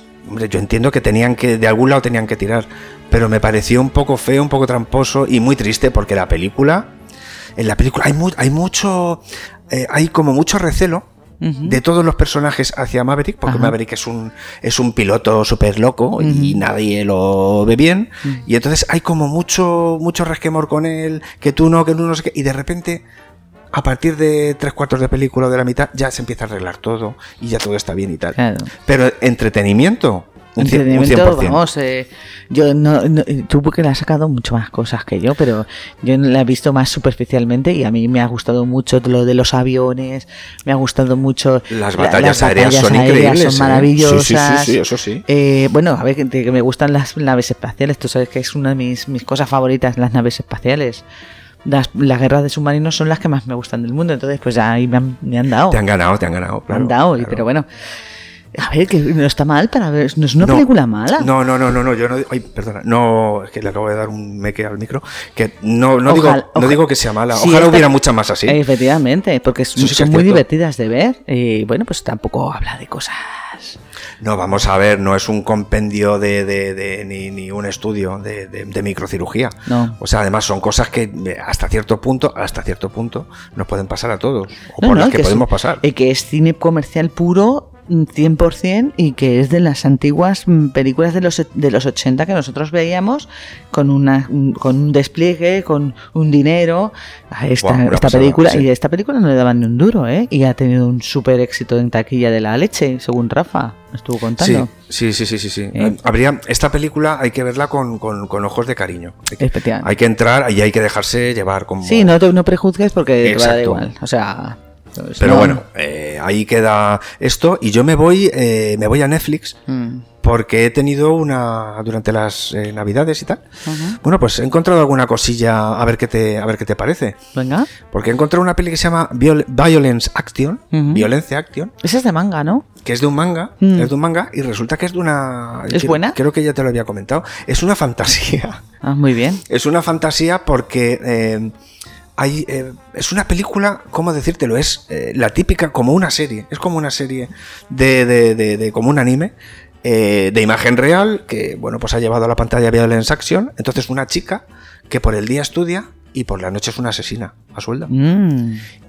hombre, yo entiendo que tenían que, de algún lado tenían que tirar, pero me pareció un poco feo, un poco tramposo y muy triste porque la película, en la película hay, mu- hay mucho, eh, hay como mucho recelo Ujú. de todos los personajes hacia Maverick, porque Ajá. Maverick es un, es un piloto súper loco y nadie lo ve bien. Y entonces hay como mucho, mucho resquemor con él, que tú no, que tú no sé qué. Y de repente, a partir de tres cuartos de película o de la mitad, ya se empieza a arreglar todo y ya todo está bien y tal. Claro. Pero entretenimiento, un cien- un Entretenimiento, 100%. vamos, eh, yo no, no- tú porque le has sacado mucho más cosas que yo, pero yo la he visto más superficialmente y a mí me ha gustado mucho lo de los aviones, me ha gustado mucho Las la- batallas aéreas son increíbles, son ¿eh? maravillosas. Sí, sí, sí, sí, eso sí. Eh, bueno, a ver, que, que me gustan las naves espaciales, tú sabes que es una de mis, mis cosas favoritas, las naves espaciales. Las, las guerras de submarinos son las que más me gustan del mundo, entonces pues ya ahí me han, me han dado. Te han ganado, te han ganado. Me claro, han dado, y- claro. pero bueno. A ver, que no está mal para ver, no es una No. película mala. No, no, no, no, no, yo no. Ay, perdona. No, es que le acabo de dar un meque al micro. Que no, no, digo, Ojalá- no oja- digo que sea mala. Sí, ojalá esta- eh, hubiera muchas más así. Efectivamente, porque son, Eso sí que son es muy cierto. divertidas de ver. Y bueno, pues tampoco habla de cosas. No, vamos a ver, no es un compendio de, de- de- ni, ni un estudio de, de- de microcirugía. No. O sea, además son cosas que eh, hasta cierto punto, hasta cierto punto, nos pueden pasar a todos. O No, por no, las que, que es- podemos pasar. eh, que es cine comercial puro 100% y que es de las antiguas mm, películas de los, de los 80 que nosotros veíamos con, una, un- con un despliegue, con un dinero. A esta, Buah, una esta pasada, película, sí. y a esta película no le daban ni un duro, ¿eh? Y ha tenido un súper éxito en taquilla de la leche, según Rafa estuvo contando. Eh, Sí, sí, sí, sí, sí. Habría, esta película hay que verla con, con- con ojos de cariño. Hay que, Especial. hay que entrar y hay que dejarse llevar como... Sí, no, te, no prejuzgues porque te va a dar Exacto. igual. O sea. pues, Pero no. bueno, eh, ahí queda esto y yo me voy, eh, me voy a Netflix Mm. porque he tenido una durante las eh, navidades y tal. Bueno, pues he encontrado alguna cosilla a ver qué te, a ver qué te parece. Venga. Porque he encontrado una peli que se llama Viol- Violence Action, Ujú. Violencia Action, Esa es de manga, ¿no? que es de un manga, Mm. es de un manga y resulta que es de una. ¿Es creo- buena? Creo que ya te lo había comentado. Es una fantasía. Ah, muy bien. Es una fantasía porque eh, hay, eh, es una película, ¿cómo decírtelo? Es eh, la típica, como una serie. Es como una serie de, de- de- de- como un anime. eh, de imagen real, que bueno, pues ha llevado a la pantalla Violence Action. Entonces, una chica que por el día estudia y por la noche es una asesina a sueldo. Mm.